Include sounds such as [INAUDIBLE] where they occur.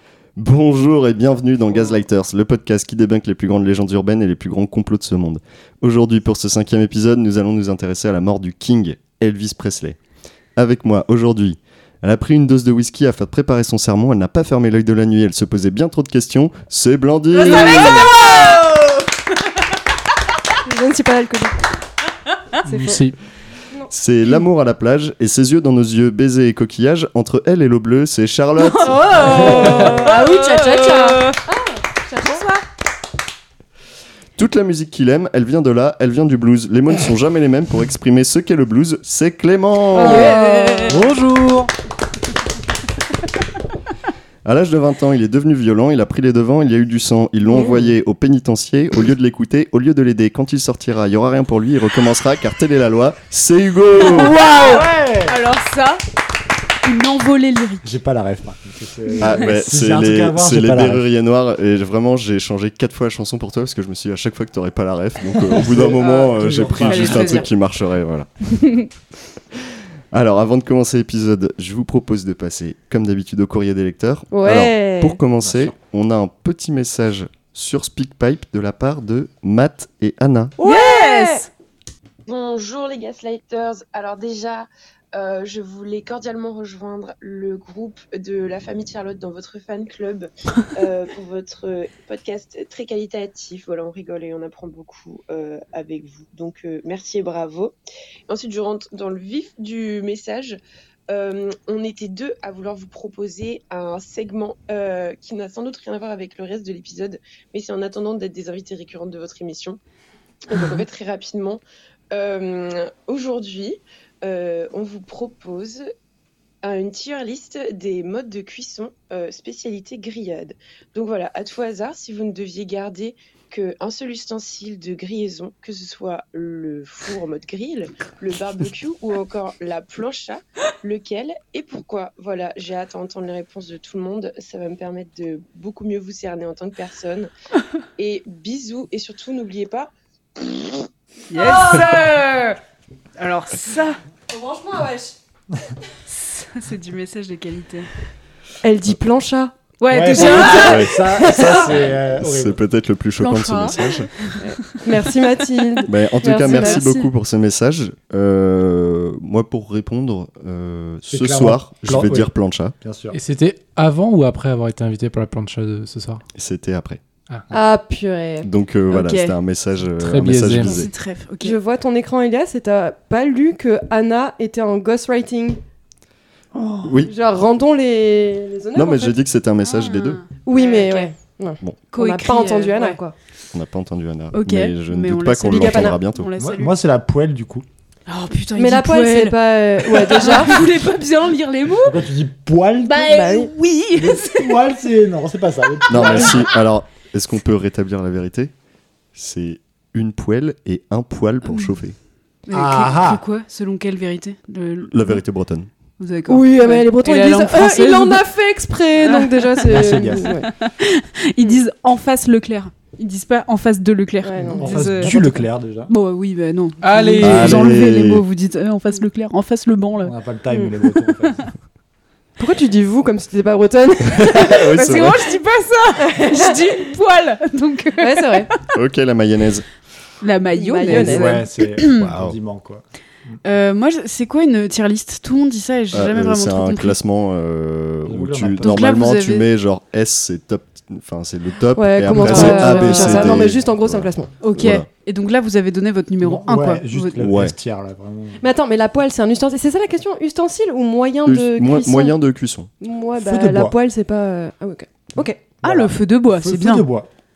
Bonjour et bienvenue dans Gaslighters, le podcast qui débunk les plus grandes légendes urbaines et les plus grands complots de ce monde. Aujourd'hui, pour ce cinquième épisode, nous allons nous intéresser à la mort du King, Elvis Presley. Avec moi, aujourd'hui, elle a pris une dose de whisky afin de préparer son sermon, elle n'a pas fermé l'œil de la nuit, elle se posait bien trop de questions, c'est Blandine Je ne suis pas alcoolique. C'est faux. Si. C'est l'amour à la plage et ses yeux dans nos yeux, baisers et coquillages, entre elle et l'eau bleue, c'est Charlotte ah oui, tcha tcha tcha. Toute la musique qu'il aime, elle vient de là, elle vient du blues. Les mots ne sont jamais les mêmes pour exprimer ce qu'est le blues, c'est Clément Bonjour À l'âge de 20 ans, il est devenu violent, il a pris les devants, il y a eu du sang, ils Mmh. l'ont envoyé au pénitencier, au lieu de l'écouter, au lieu de l'aider, quand il sortira, il y aura rien pour lui, il recommencera, car telle est la loi, c'est [LAUGHS] Hugo Alors ça, une envolée lyrique. J'ai pas la ref, par Ah ouais, Si j'ai c'est un truc les, à voir, c'est j'ai les pas la ref. Berruriers noirs, et je- vraiment j'ai changé quatre fois la chanson pour toi, parce que je me suis dit à chaque fois que t'aurais pas la ref, donc euh, au bout d'un moment euh, j'ai Ah, toujours pris pas. juste un Fallait truc qui marcherait, [LAUGHS] voilà. Alors avant de commencer l'épisode, je vous propose de passer, comme d'habitude, au courrier des lecteurs. Alors, Ouais. Pour commencer, on a un petit message sur SpeakPipe de la part de Matt et Anna. Yes Bonjour les Gaslighters. Alors déjà, euh, je voulais cordialement rejoindre le groupe de la famille de Charlotte dans votre fan club euh, pour votre podcast très qualitatif. Voilà, on rigole et on apprend beaucoup euh, avec vous. Donc euh, merci et bravo. Ensuite, je rentre dans le vif du message. Euh, on était deux à vouloir vous proposer un segment euh, qui n'a sans doute rien à voir avec le reste de l'épisode, mais c'est en attendant d'être des invités récurrentes de votre émission. Et donc, en fait, très rapidement, euh, Aujourd'hui, euh, on vous propose un- une tier list des modes de cuisson euh, spécialité grillade. Donc voilà, à tout hasard, si vous ne deviez garder qu'un seul ustensile de grillaison, que ce soit le four en mode grill, le barbecue ou encore la plancha, lequel et pourquoi Voilà, j'ai hâte d'entendre les réponses de tout le monde. Ça va me permettre de beaucoup mieux vous cerner en tant que personne. Et bisous et surtout, n'oubliez pas, Yes sir Alors ça, Franchement, wesh. ça, c'est du message de qualité. Elle dit plancha. Ouais, déjà ça, Ouais. ça, ça, c'est euh, C'est horrible. peut-être le plus choquant de ce Planchera. message. [LAUGHS] Merci Mathilde. Mais en tout Merci, cas, merci, merci. beaucoup pour ce message. Euh, moi, pour répondre, euh, C'est ce clairement soir, je plan- vais oui. dire plancha. Bien sûr. Et c'était avant ou après avoir été invité pour la plancha de ce soir C'était après. Ah purée. Donc euh, voilà, Ok. c'était un message, euh, Très un message biaisé. visé. C'est très... Ok. Je vois ton écran Elias et t'as pas lu que Anna était en ghostwriting. Oh. Oui. Genre rendons les, les honneurs. Non, en mais fait. j'ai dit que c'était un message des deux. Ah. Oui mais Ok. ouais. Non. On Bon. n'a Co-écrit, pas entendu euh, Anna ouais. quoi. On n'a pas entendu Anna. Ok, Mais je ne mais on doute la pas qu'on salue. l'entendra Anna. bientôt. [LAUGHS] On la Moi, salue. moi, c'est la poêle du coup. Oh putain, il Mais dit la poêle c'est pas euh, [LAUGHS] ouais déjà. Vous voulez pas bien lire les mots Pourquoi tu dis poêle Bah oui. oui Poêle, c'est. Non, c'est pas ça. Le Non, poêle. mais si. Alors, est-ce qu'on peut rétablir la vérité C'est une poêle et un poil pour chauffer. Mais Ah, que- ah. que quoi Selon quelle vérité Le- La vérité bretonne. Vous avez quoi Oui, mais Ouais. les Bretons Et ils la disent langue Ah, il française en a fait exprès donc déjà c'est. Ah, [LAUGHS] Merci, Elias. Ouais. Ils disent en face Leclerc. Ils disent pas en face de Leclerc. Ouais, non. En Ils face disent, euh, du Leclerc déjà. Bon, ouais, oui, bah non. Allez. Vous enlevez Allez. les mots, vous dites euh, en face Leclerc, en face le banc On là. n'a pas le time, les Bretons. En [LAUGHS] fait. Pourquoi tu dis vous comme si t'étais pas bretonne Ah [LAUGHS] oui, Bah, Parce c'est vrai. que moi je dis pas [LAUGHS] ça Je dis poil Donc. euh, [LAUGHS] Ouais, c'est vrai. Ok, la mayonnaise. La mayonnaise. Mayonnaise. Ouais, c'est [COUGHS] Wow. condiment quoi. Euh, moi, je- c'est quoi une tier list Tout le monde dit ça et j'ai Ah, jamais euh, vraiment c'est trop un compris. classement euh, où Donc là, tu on a pas- Donc là, vous normalement tu avez- mets genre S c'est top, enfin c'est le top Ouais, et comment après ça c'est va, A euh, B faire C ça D. Non, mais juste en gros, c'est un Voilà. classement. Ok. Voilà. Et donc là, vous avez donné votre numéro 1 ouais, quoi. Juste Votre- le Ouais. vestiaire là, vraiment. Mais attends, mais la poêle, c'est un ustensile. C'est ça la question Ustensile ou moyen de Mo- cuisson moyen de cuisson. [LAUGHS] Moi, Feu bah, de la bois. poêle, c'est pas. euh, Ah, ouais, ok. Ok. Ah, Voilà. le feu de bois, Feu- c'est feu bien. de bois.